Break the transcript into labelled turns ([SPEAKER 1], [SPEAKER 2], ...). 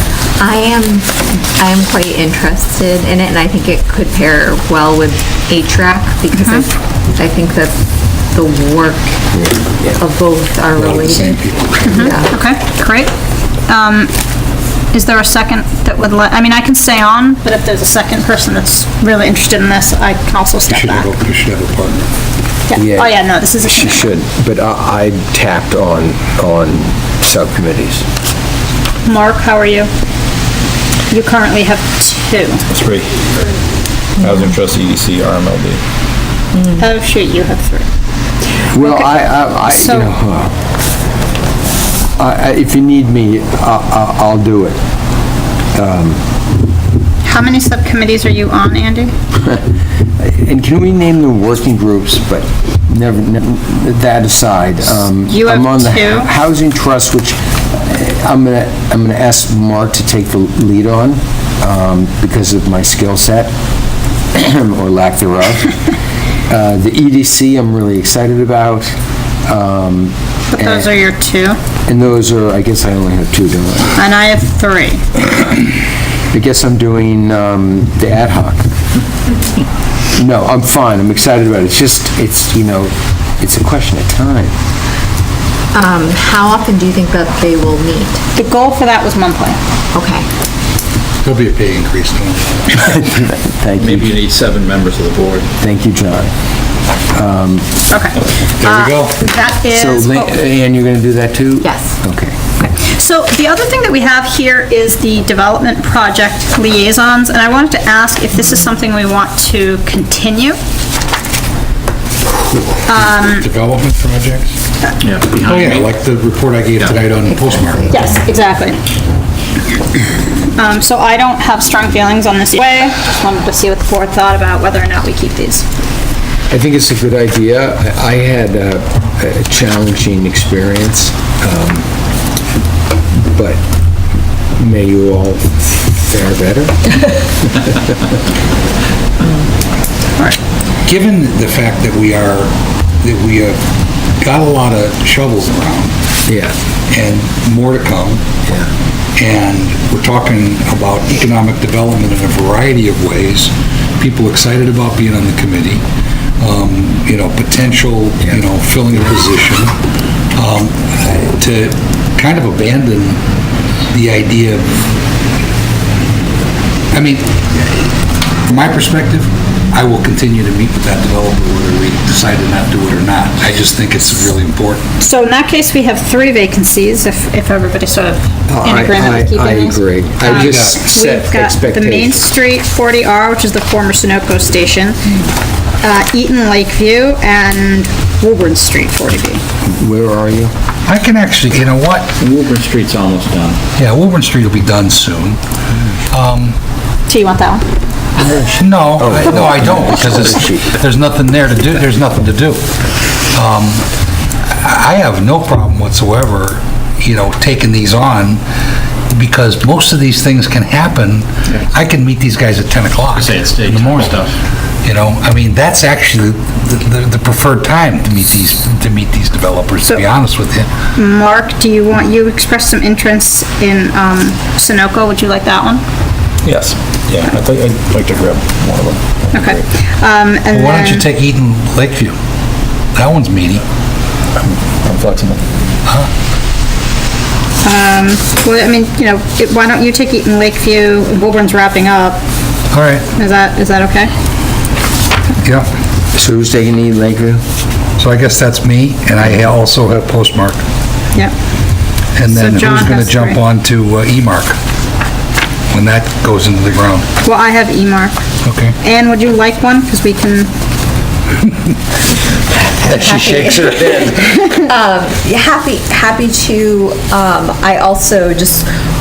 [SPEAKER 1] I am, I am quite interested in it, and I think it could pair well with HRAC, because I I think that the work of both are related. Yeah.
[SPEAKER 2] Okay, great. Um, Is there a second that would let, I mean, I can stay on, but if there's a second person that's really interested in this, I can also step
[SPEAKER 3] Should
[SPEAKER 2] back.
[SPEAKER 3] have, a- should have a partner.
[SPEAKER 2] Yeah. Oh, yeah, no, this is a
[SPEAKER 4] She should, but I I tapped on, on subcommittees.
[SPEAKER 2] Mark, how are you? You currently have two.
[SPEAKER 5] Three. Housing Trust, E EDC, RMLD.
[SPEAKER 2] Oh, shoot, you have three.
[SPEAKER 4] Well, I, I, I, you
[SPEAKER 2] So-
[SPEAKER 4] know, uh, I- I- if you need me, I- I- I'll do it.
[SPEAKER 2] How many subcommittees are you on, Andy?
[SPEAKER 4] And can we name the working groups, but never, never- that aside, um...
[SPEAKER 2] You have
[SPEAKER 4] I'm on the
[SPEAKER 2] two.
[SPEAKER 4] Housing Trust, which uh, I'm gonna, I'm gonna ask Mark to take the lead on, um, because of my skill set, or lack thereof. Uh, The EDC, I'm really excited about, um,
[SPEAKER 2] But those are your two,
[SPEAKER 4] and those are, I guess I only have two, don't I?
[SPEAKER 2] and I have three.
[SPEAKER 4] I guess I'm doing um, the ad hoc. No, I'm fine, I'm excited about it, it's just, it's, you know, it's a question of time.
[SPEAKER 1] Um, How often do you think that they will meet?
[SPEAKER 2] The goal for that was monthly.
[SPEAKER 1] Okay.
[SPEAKER 3] There'll be a pay increase. don't worry.
[SPEAKER 4] Thank
[SPEAKER 5] Maybe
[SPEAKER 4] you,
[SPEAKER 5] you need seven members of the board.
[SPEAKER 4] thank you, John.
[SPEAKER 3] There
[SPEAKER 2] Okay. Uh,
[SPEAKER 3] we go.
[SPEAKER 2] That
[SPEAKER 4] So,
[SPEAKER 2] is,
[SPEAKER 4] Lin- uh,
[SPEAKER 2] oh,
[SPEAKER 4] Ann, you're gonna do that too?
[SPEAKER 1] Yes.
[SPEAKER 4] Okay.
[SPEAKER 2] so the other thing that we have here is the development project liaisons, and I wanted to ask if this is something we want to continue? mm.
[SPEAKER 3] Development projects?
[SPEAKER 5] Yeah.
[SPEAKER 3] Oh, yeah, like the report I gave tonight on postmark.
[SPEAKER 2] Yes, exactly. Um, so I don't have strong feelings on this way, just wanted to see what the board thought about whether or not we keep these.
[SPEAKER 4] I think it's a good idea. I I had a a challenging experience, um, but may you all fare better.
[SPEAKER 3] Given the fact that we are, that we have got a lot of shovels around
[SPEAKER 4] Yeah.
[SPEAKER 3] and more to come, and we're talking about economic development in a variety of ways, people excited about being on the committee, um, you know, potential, you know, filling a position, um, to kind of abandon the idea of, I mean, from my perspective, I will continue to meet with that developer whether we decide to not do it or not. I just think it's really important.
[SPEAKER 2] So in that case, we have three vacancies, if, if everybody's sort of in
[SPEAKER 4] Oh, I-
[SPEAKER 2] agreement
[SPEAKER 4] I-
[SPEAKER 2] with keeping
[SPEAKER 4] I
[SPEAKER 2] these.
[SPEAKER 4] agree. I
[SPEAKER 2] Um,
[SPEAKER 4] just set
[SPEAKER 2] We've got the Main
[SPEAKER 4] expectations.
[SPEAKER 2] Street 40R, which is the former Sunoco station, uh, Eaton Lakeview, and Woburn Street 40B.
[SPEAKER 4] Where are you?
[SPEAKER 3] I can actually, you know what?
[SPEAKER 5] Woburn Street's almost done.
[SPEAKER 3] Yeah, Woburn Street will be done soon. Um,
[SPEAKER 2] Do you want that one?
[SPEAKER 3] No, I- Oh, no, I don't, because there's, there's nothing there to do, there's nothing to do. Um, I I have no problem whatsoever, you know, taking these on, because most of these things can happen. I can meet these guys at 10 o'clock
[SPEAKER 5] Say it's
[SPEAKER 3] in the
[SPEAKER 5] daytime
[SPEAKER 3] morning.
[SPEAKER 5] stuff.
[SPEAKER 3] You know, I mean, that's actually the- the the preferred time to meet these, to meet these developers, to be
[SPEAKER 2] So-
[SPEAKER 3] honest with you.
[SPEAKER 2] Mark, do you want, you expressed some interest in um, Sunoco, would you like that one?
[SPEAKER 5] Yes. Yeah, I think I'd like to grab one of them.
[SPEAKER 2] Okay. Um, And
[SPEAKER 3] Why don't you
[SPEAKER 2] then,
[SPEAKER 3] take Eaton Lakeview? That one's meaty.
[SPEAKER 5] I'm flexible.
[SPEAKER 2] well, I mean, you know, it- why don't you take Eaton Lakeview, Woburn's wrapping up,
[SPEAKER 3] All right,
[SPEAKER 2] is that, is that okay?
[SPEAKER 3] yeah.
[SPEAKER 4] So who's taking the Lakeview?
[SPEAKER 3] So I guess that's me, and I also have postmark.
[SPEAKER 2] Yeah.
[SPEAKER 3] And then
[SPEAKER 2] So John
[SPEAKER 3] who's going to
[SPEAKER 2] has
[SPEAKER 3] jump
[SPEAKER 2] three.
[SPEAKER 3] on to uh, E-Mark when that goes into the ground?
[SPEAKER 2] Well, I have E-mark.
[SPEAKER 3] Okay.
[SPEAKER 2] Anne, would you like one? Because we can,
[SPEAKER 4] She shakes her head.
[SPEAKER 1] Yeah, happy, happy to, um, I also just